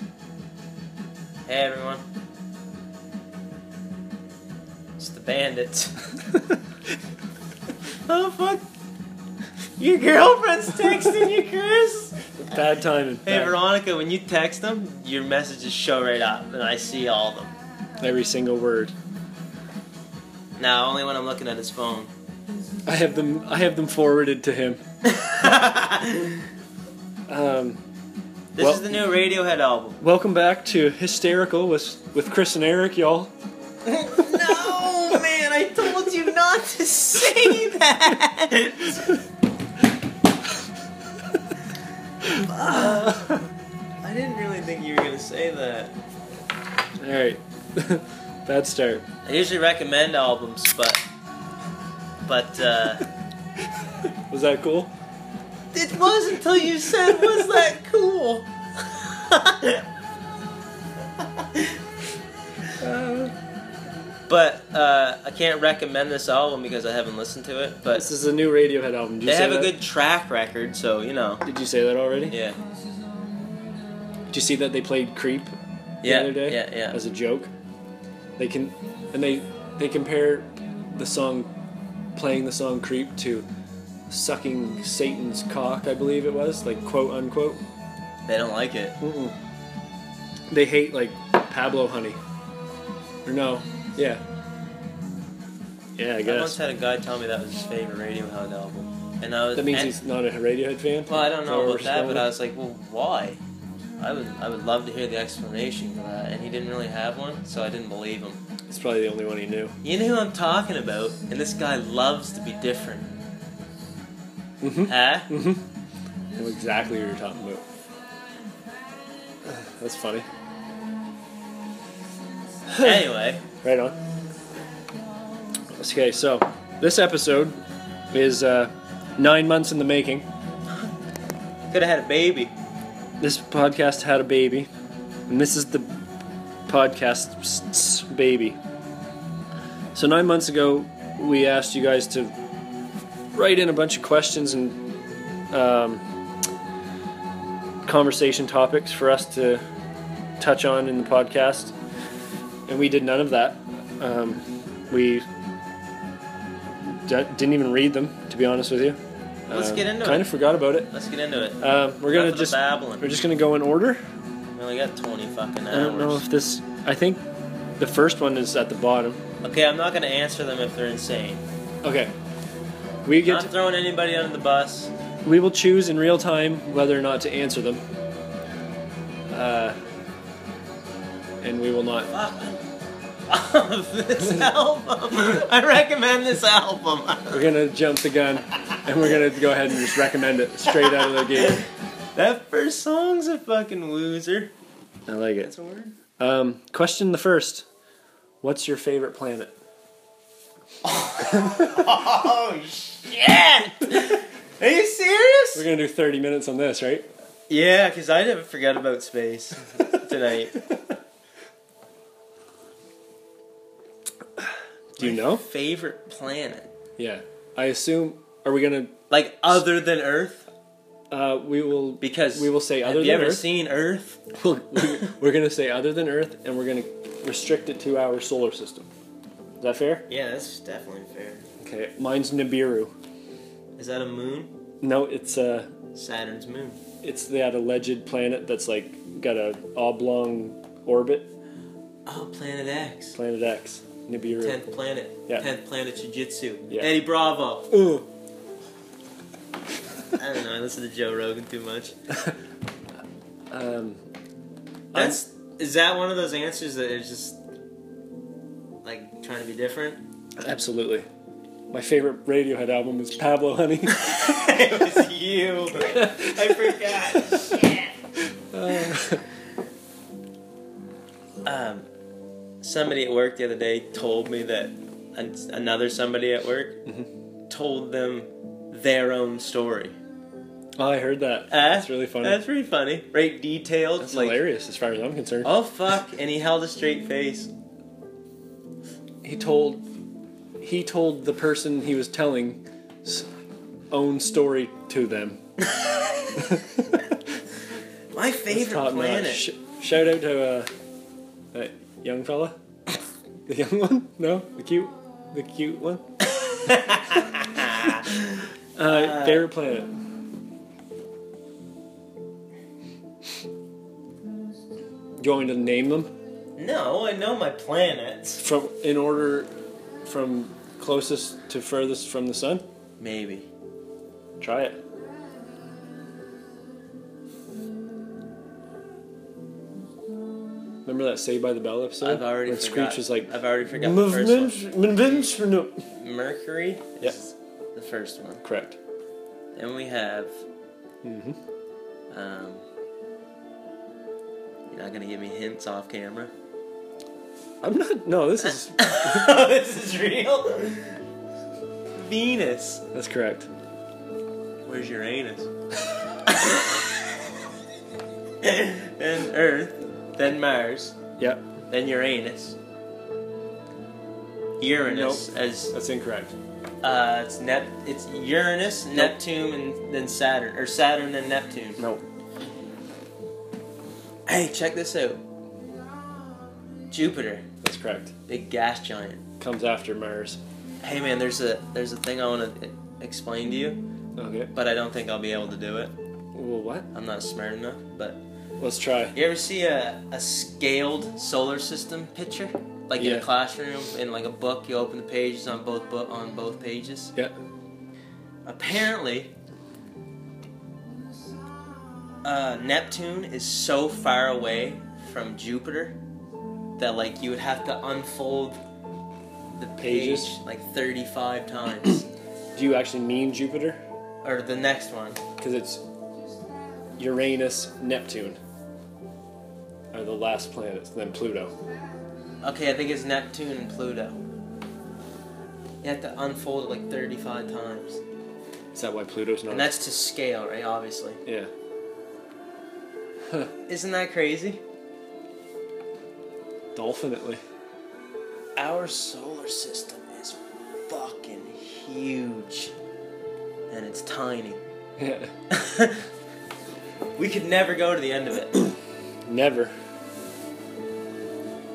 Hey, everyone. It's the bandits. oh, fuck. Your girlfriend's texting you, Chris. Bad timing. Hey, Bad- Veronica, when you text them, your messages show right up, and I see all of them. Every single word. Now, only when I'm looking at his phone. I have them. I have them forwarded to him. this Um, is Well- the new Radiohead album. welcome back to Hysterical with with Chris and Eric, y'all. no, man, I told you not to say that. Fuck. I didn't really think you were gonna say that. All right. Bad start. I usually recommend albums, but but uh, Was that cool? it was until you said, "Was that cool?" but uh, I can't recommend this album because I haven't listened to it. But This is a new Radiohead album. Did you They say have a that? good track record, so you know. Did you say that already? Yeah. Did you see that they played Creep the Yeah. other day Yeah. Yeah. as a joke? They can and they they compare the song playing the song Creep to sucking Satan's cock, I believe it was, like quote unquote. They don't like it. Mm-mm. Mm-hmm. They hate like Pablo honey. Or no. Yeah. Yeah, I I once guess. had a guy tell me that was his favorite Radiohead album, and I was. That means and- he's not a Radiohead fan. Well, I don't Is know where about we're that, but I going? was like, well, why? I would, I would love to hear the explanation for that, and he didn't really have one, so I didn't believe him. it's probably the only one he knew. You know who I'm talking about, and this guy loves to be different. Mm-hmm. Huh? Mm-hmm. I know exactly what you're talking about. That's funny. Mm-hmm. anyway, Right on. Okay, so this episode is uh, nine months in the making. could have had a baby. This podcast had a baby, and this is the podcast's baby. So nine months ago, we asked you guys to write in a bunch of questions and um, conversation topics for us to touch on in the podcast, and we did none of that. Um, we d- didn't even read them, to be honest with you. Uh, Let's get into Kind it. of forgot about it. Let's get into it. Um, we're gonna Enough of the just babbling. we're just gonna go in order. We only got 20 fucking hours. I don't know if this. I think the first one is at the bottom. Okay, I'm not gonna answer them if they're insane. Okay. We get Not throwing anybody under the bus. to, we will choose in real time whether or not to answer them. Uh, and we will not. Fuck. this album. I recommend this album. We're gonna jump the gun, and we're gonna go ahead and just recommend it straight out of the gate. That first song's a fucking woozer. I like it. a word. Um, question the first. What's your favorite planet? Oh shit! Are you We're serious? gonna do 30 minutes on this, right? Yeah, because I didn't forget about space tonight. Do you know? Favorite planet? Yeah. I assume. Are we gonna? Like other than Earth? Uh, we will. Because we will say other have you than ever Earth. seen Earth? We'll- we're, we're going to say other than Earth, and we're going to restrict it to our solar system. Is that fair? Yeah, that's definitely fair. Okay. Mine's Nibiru. Is that a moon? No, it's uh, Saturn's moon. it's that alleged planet that's like got a oblong orbit. Oh, Planet X. Planet X, Nibiru. Tenth planet. Yeah. Tenth planet jujitsu. Yeah. Eddie Bravo. Ooh. I don't know. I listen to Joe Rogan too much. Um, That's is that one of those answers that is just like trying to be different? absolutely. My favorite Radiohead album is Pablo Honey. it was you. I forgot. Um, somebody at work the other day told me that an- another somebody at work Mm-hmm. told them their own story. oh, I heard that. Eh? that's really funny. That's pretty funny. Right detailed. That's like, hilarious, as far as I'm concerned. Oh fuck! And he held a straight face. he told he told the person he was telling s- own story to them. My My It's favorite top planet. notch. Sh- shout out to uh, that young fella, the young one. No, the cute, the cute one. uh, favorite planet. Do you want me to name them No, I know my planets. from in order from closest to furthest from the sun? Maybe. Try it. Remember that Saved by the Bell episode? I've already Where forgot. Screech is like, I've already forgot the first "Movement- movement- no." one. Mercury Yep. is the first one. Correct. Then we have. Mhm. Um, you're not gonna give me hints off camera. I'm not. No, this is. this is real. Venus. that's correct. Where's Uranus? then Earth, then Mars, Yep. then Uranus. Uranus as That's incorrect. uh, it's Nep- it's Uranus, Neptune, and then Saturn, or Saturn and Neptune. No. Hey, check this out. Jupiter, That's correct. big gas giant. Comes after Mars. Hey man, there's a there's a thing I want to explain to you, Okay. but I don't think I'll be able to do it. Well, what? I'm not smart enough, but Let's try. You ever see a, a scaled solar system picture? Like in Yeah. a classroom, in like a book, you open the pages on both book on both pages. Yeah. Apparently, uh, Neptune is so far away from Jupiter that like you would have to unfold the page Pages? like 35 times, Do you actually mean Jupiter? or the next one. Because it's Uranus, Neptune are the last planets, then Pluto. Okay, I think it's Neptune and Pluto. You have to unfold it like 35 times. Is that why Pluto's not? And that's to scale, right? Obviously. yeah. Isn't that crazy? Dolphinately. Our solar system is fucking huge. And it's tiny. Yeah. We could never go to the end of it. Never.